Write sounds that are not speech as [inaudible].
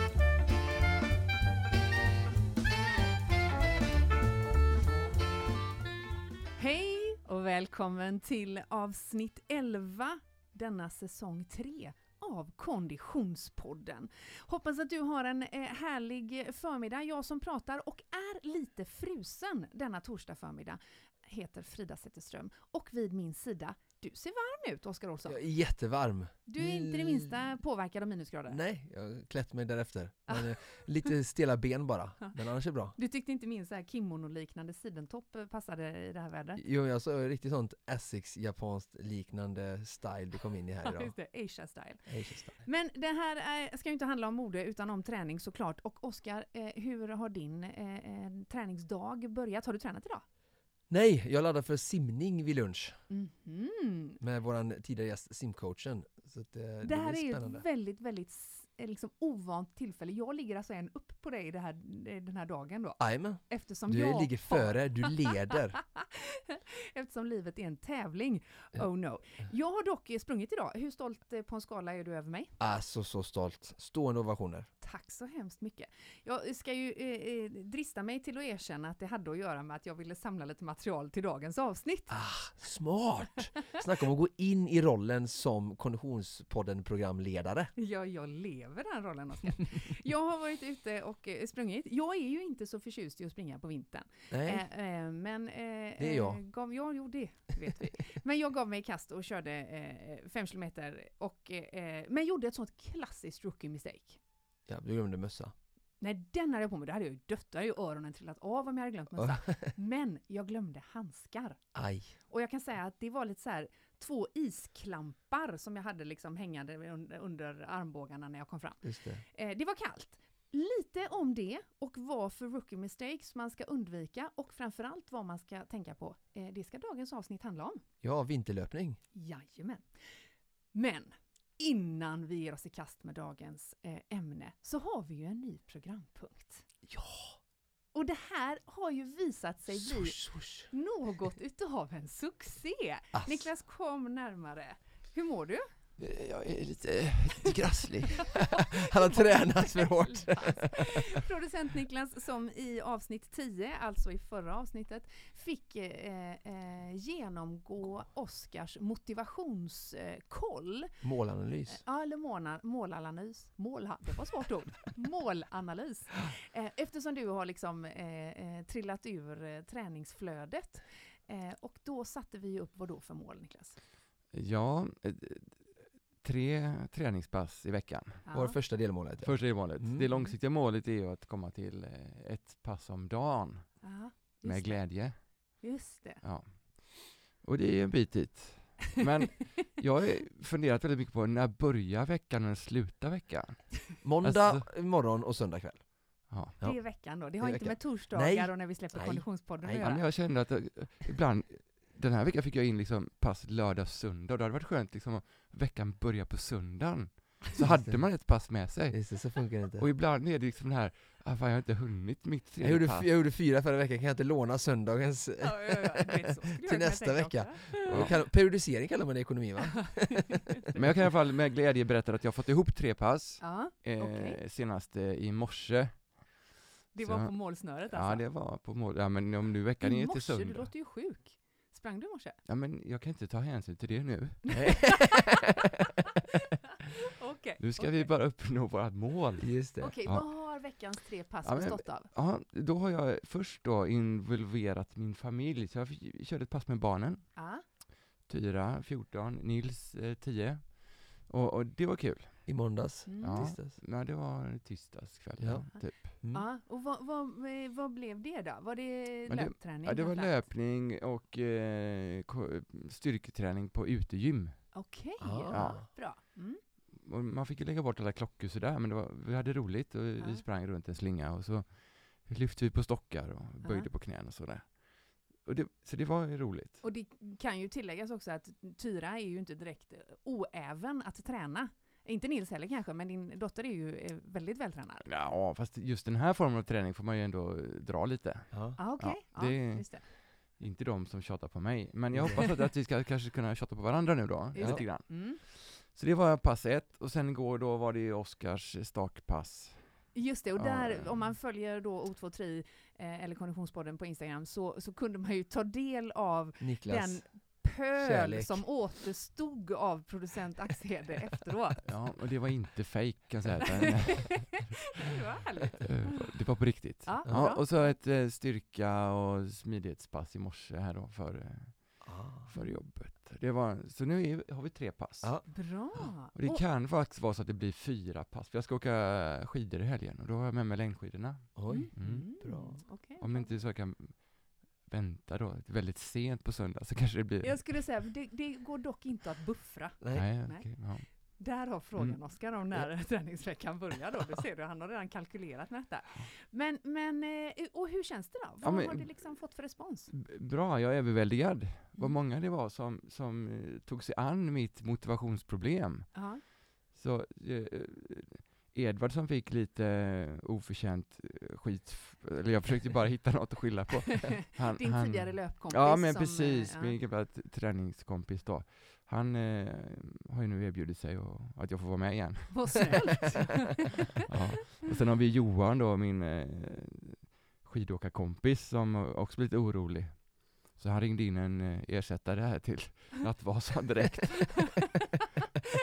Välkommen till avsnitt 11 denna säsong 3 av Konditionspodden. Hoppas att du har en eh, härlig förmiddag. Jag som pratar och är lite frusen denna torsdag förmiddag heter Frida Zetterström och vid min sida, du ser varm ut Oskar Olsson. Jag är jättevarm. Du är inte det minsta påverkad av minusgrader. Nej, jag har klätt mig därefter. Men, eh, lite [laughs] stela ben bara, men annars är det bra. Du tyckte inte min så här kimono-liknande sidentopp eh, passade i det här vädret? Jo, jag såg riktigt sånt Essex japanskt liknande style du kom in i här [laughs] idag. just det, Asia style. Asian style. Men det här är, ska ju inte handla om mode utan om träning såklart. Och Oskar, eh, hur har din eh, eh, träningsdag börjat? Har du tränat idag? Nej, jag laddar för simning vid lunch Mhm. med våran tidigare gäst simcoachen. Så eh, det, Det här blir är ju spännande. ett väldigt, väldigt liksom ovant tillfälle. Jag ligger alltså en upp på dig det här, den här dagen då. Jajamän, Eftersom du jag ligger före, du [laughs] leder. [laughs] Eftersom livet är en tävling. Oh no. Jag har dock sprungit idag. Hur stolt eh, på en skala är du över mig? Alltså så stolt. Stående ovationer. Tack så hemskt mycket. Jag ska ju eh, eh, drista mig till att erkänna att det hade att göra med att jag ville samla lite material till dagens avsnitt. Ah, smart! Snacka om att gå in i rollen som Konditionspodden-programledare. Ja, jag lever den rollen Oskar. Jag har varit ute och eh, sprungit. Jag är ju inte så förtjust i att springa på vintern. Nej, Eh, eh, men... Eh, Det är jag. eh, Gav, ja, jo, det vet vi. Men jag gav mig i kast och körde eh, fem kilometer. Och, men gjorde ett sånt klassiskt rookie mistake. ja, du glömde mössa. Nej, den hade jag på mig. Då hade jag ju dött. Då hade ju öronen trillat av om jag hade glömt mössa. [laughs] Men jag glömde handskar. Aj. Och jag kan säga att det var lite så här två isklampar som jag hade liksom hängande under, under armbågarna när jag kom fram. Just det. Eh, det var kallt. Lite om det och vad för rookie mistakes man ska undvika och framförallt vad man ska tänka på. Eh, det ska dagens avsnitt handla om. Ja, vinterlöpning. Jajamän. Men innan vi ger oss i kast med dagens eh, ämne så har vi ju en ny programpunkt. Ja! Och det här har ju visat sig bli Swoosh, swoosh. något utav en succé. Ass. Niklas, kom närmare. Hur mår du? Eh, Jag är lite, lite krasslig. Han har tränat för hårt. [laughs] Producent Niklas som i avsnitt 10, alltså i förra avsnittet, fick eh, eh, genomgå Oscars motivationskoll. Målanalys. Ja, eller måna, målanalys. Mål, det var ett svårt ord. Målanalys. Eh, eftersom du har liksom eh, eh, trillat ur eh, träningsflödet. Eh, och då satte vi upp vad då för mål, Niklas? Ja, eh, tre träningspass i veckan. Ja. Var första delmålet. Ja. Första är målet. Mm. Det långsiktiga målet är ju att komma till eh, ett pass om dagen Ja, med glädje. just det. Ja. Och det är ju en bit dit. Men [laughs] jag har funderat väldigt mycket på när börjar veckan och när slutar veckan? Måndag Alltså- morgon och söndag kväll. Ja. Det är veckan då. Det Det har är inte veckan. med torsdagar Nej. och när vi släpper Nej. Konditionspodden Nej. att göra. jag kände att eh, ibland, den här veckan fick jag in liksom pass lördag, söndag och det hade varit skönt liksom att veckan börjar på söndagen. Så hade man ett pass med sig. Just det, så funkar det inte. Och ibland är det liksom den här, ah, fan jag har inte hunnit mitt Jag tredje gjorde, pass. jag gjorde fyra förra veckan, kan jag inte låna söndagens? Ja, ja, ja. Du vet, jag [laughs] Till nästa vecka. Kall- Periodisering kallar man det i ekonomi va? [laughs] Men jag kan i alla fall med glädje berätta att jag har fått ihop tre pass, Ja, eh, senast eh, i morse. det Så- var på målsnöret alltså. Ja det var på mål, ja men om nu veckan är I till morse, du söndag. låter ju sjuk. Sprang du i morse? Ja men jag kan inte ta hänsyn till det nu. [laughs] Okej. Nu ska okej. vi bara uppnå vårt mål. Just det. Okej, Ja. vad har veckans tre pass Ja, men- bestått av? Ja, då har jag först då involverat min familj, så jag körde ett pass med barnen. Ja, Tyra, 14, Nils, eh, 10. Och, och det var kul. I måndags, Mm. Ja. tisdags. Nej, det var tisdagskväll, Ja. ja. typ. Mm. Ja, och vad, vad, eh, vad blev det då? Var det Men det- löpträning? Ja, det var löpning och eh, styrketräning på utegym. Okej, Ah. Ja. bra. Mm. Och man fick ju lägga bort alla klockor sådär, men det var, vi hade roligt och Ja. vi sprang runt en slinga och så lyfte vi på stockar och böjde Ja. på knän och sådär. Och det, så det var ju roligt. Och det kan ju tilläggas också att Tyra är ju inte direkt eh, oäven att träna. Inte Nils heller kanske, men din dotter är ju eh, väldigt vältränad. Ja, fast just den här formen av träning får man ju ändå dra lite. Ja. Ah, okej. Ja, det- Ja, just det. Inte de som tjatar på mig, men jag [laughs] hoppas att, att vi ska kanske kunna tjata på varandra nu då, Just lite grann. Mm. Så det var pass ett, och sen igår då var det Oskars stakpass. Just det, och där, ja. om man följer då O2 Tri eh, eller Konditionspodden på Instagram så, så kunde man ju ta del av Niklas. den pöl Kärlek. som återstod av producent Axhede efteråt. [laughs] Ja, och det var inte fake kan jag säga. [laughs] det var härligt. eh, det var på riktigt. Ja, Ja, och så ett eh, styrka och smidighetspass i morse här då för, eh, Ah. för jobbet. Det var, så nu är, har vi tre pass. Ja. Bra. Och det Och- kan faktiskt vara så att det blir fyra pass, för jag ska åka skidor i helgen och då har jag med mig längdskidorna. Oj. Mm. Bra. okej. Om det inte så jag kan vänta då, väldigt sent på söndag så kanske det blir... Jag skulle säga, det, det går dock inte att buffra. Nej. Nej, Nej. okej, ja. Där har frågan Mm. Oskar om när [laughs] träningsveckan börjar då. Du ser du, han har redan kalkylerat med detta. Men, men eh, och hur känns det då? Vad men- har du liksom fått för respons? Bra, jag är överväldigad. Vad Mm. många det var som, som eh, tog sig an mitt motivationsproblem. Ja. Så eh, Edvard som fick lite eh, oförtjänt eh, skit, eller jag försökte bara hitta något att skylla på. [laughs] Han, Din han- tidigare löpkompis. Ja men som, precis, eh, min gamla träningskompis då. Han eh, har ju nu erbjudit sig och, att jag får vara med igen. Vad snällt. [laughs] Ja. Och sen har vi Johan då, min eh, skidåkarkompis som också blivit orolig. Så han ringde in en eh, ersättare här till [laughs] Nattvasan direkt.